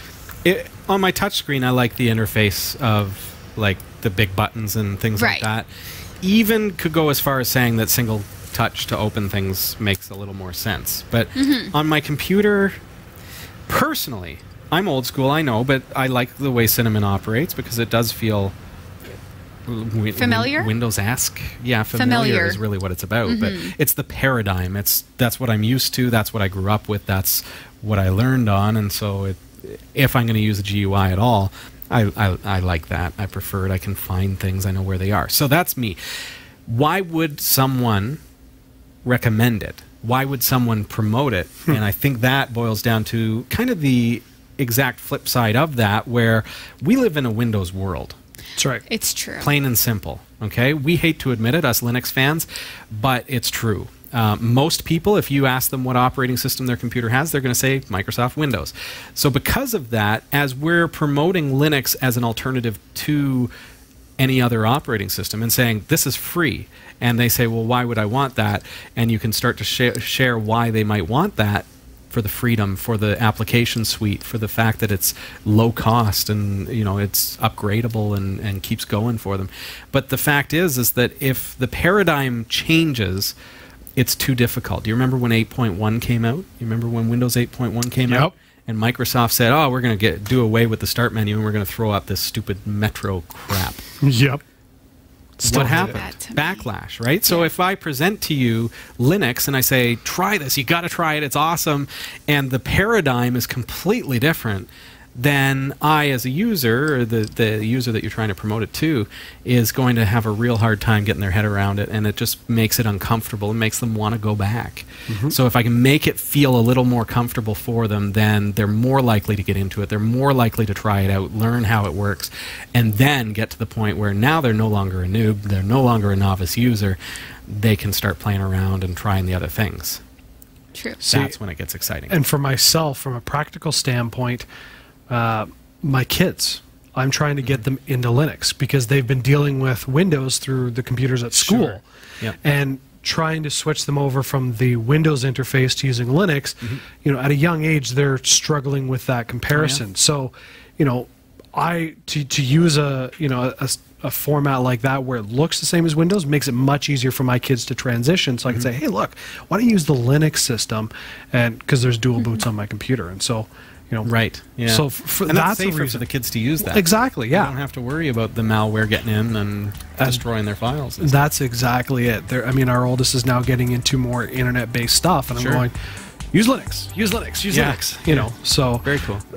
It, on my touchscreen, I like the interface of like the big buttons and things Right. like that. Even could go as far as saying that single touch to open things makes a little more sense. But Mm-hmm. on my computer, personally, I'm old school, I know, but I like the way Cinnamon operates because it does feel wi- Familiar? Windows esque. Yeah, familiar, Familiar. is really what it's about. But it's the paradigm. It's that's what I'm used to. That's what I grew up with. That's what I learned on. And so, it, if I'm going to use a GUI at all, I, I I like that. I prefer it. I can find things. I know where they are. So that's me. Why would someone recommend it? Why would someone promote it? Hmm. and I think that boils down to kind of the exact flip side of that, where we live in a Windows world That's right. It's true. plain and simple. Okay, we hate to admit it, us Linux fans, but it's true. Uh, most people, if you ask them what operating system their computer has, they're going to say Microsoft Windows. So, because of that, as we're promoting Linux as an alternative to any other operating system and saying this is free, and they say, well, why would I want that? And you can start to share, share why they might want that for the freedom, for the application suite, for the fact that it's low cost and you know it's upgradable and, and keeps going for them. But the fact is, is that if the paradigm changes, it's too difficult. Do you remember when 8.1 came out? You remember when Windows 8.1 came Yep. out? And Microsoft said, "Oh, we're going to get do away with the start menu and we're going to throw up this stupid Metro crap." Yep. Still what happened? that to me. Backlash, right? So if I present to you Linux and I say, try this, you got to try it, it's awesome, and the paradigm is completely different, then I, as a user, or the, the user that you're trying to promote it to, is going to have a real hard time getting their head around it, and it just makes it uncomfortable and makes them want to go back. Mm-hmm. So if I can make it feel a little more comfortable for them, then they're more likely to get into it. They're more likely to try it out, learn how it works, and then get to the point where now they're no longer a noob, they're no longer a novice user. They can start playing around and trying the other things. True. See, That's when it gets exciting. And for myself, from a practical standpoint, uh, my kids, I'm trying to get mm-hmm. them into Linux because they've been dealing with Windows through the computers at school. Sure. Yep. And trying to switch them over from the Windows interface to using Linux, mm-hmm. you know, at a young age, they're struggling with that comparison. So, you know, I to, to use a you know a, a format like that where it looks the same as Windows makes it much easier for my kids to transition. So I can mm-hmm. say, hey, look, why don't you use the Linux system? And because there's dual boots on my computer, and so you know, Right. Yeah. So for, and that's, that's the safer for the kids to use that. Exactly. Yeah. You Yeah. don't have to worry about the malware getting in and destroying their files. and stuff. That's exactly it. There, I mean, our oldest is now getting into more internet-based stuff, and Sure. I'm going, use Linux, use Linux, use Yeah. Linux. You know, so Very cool.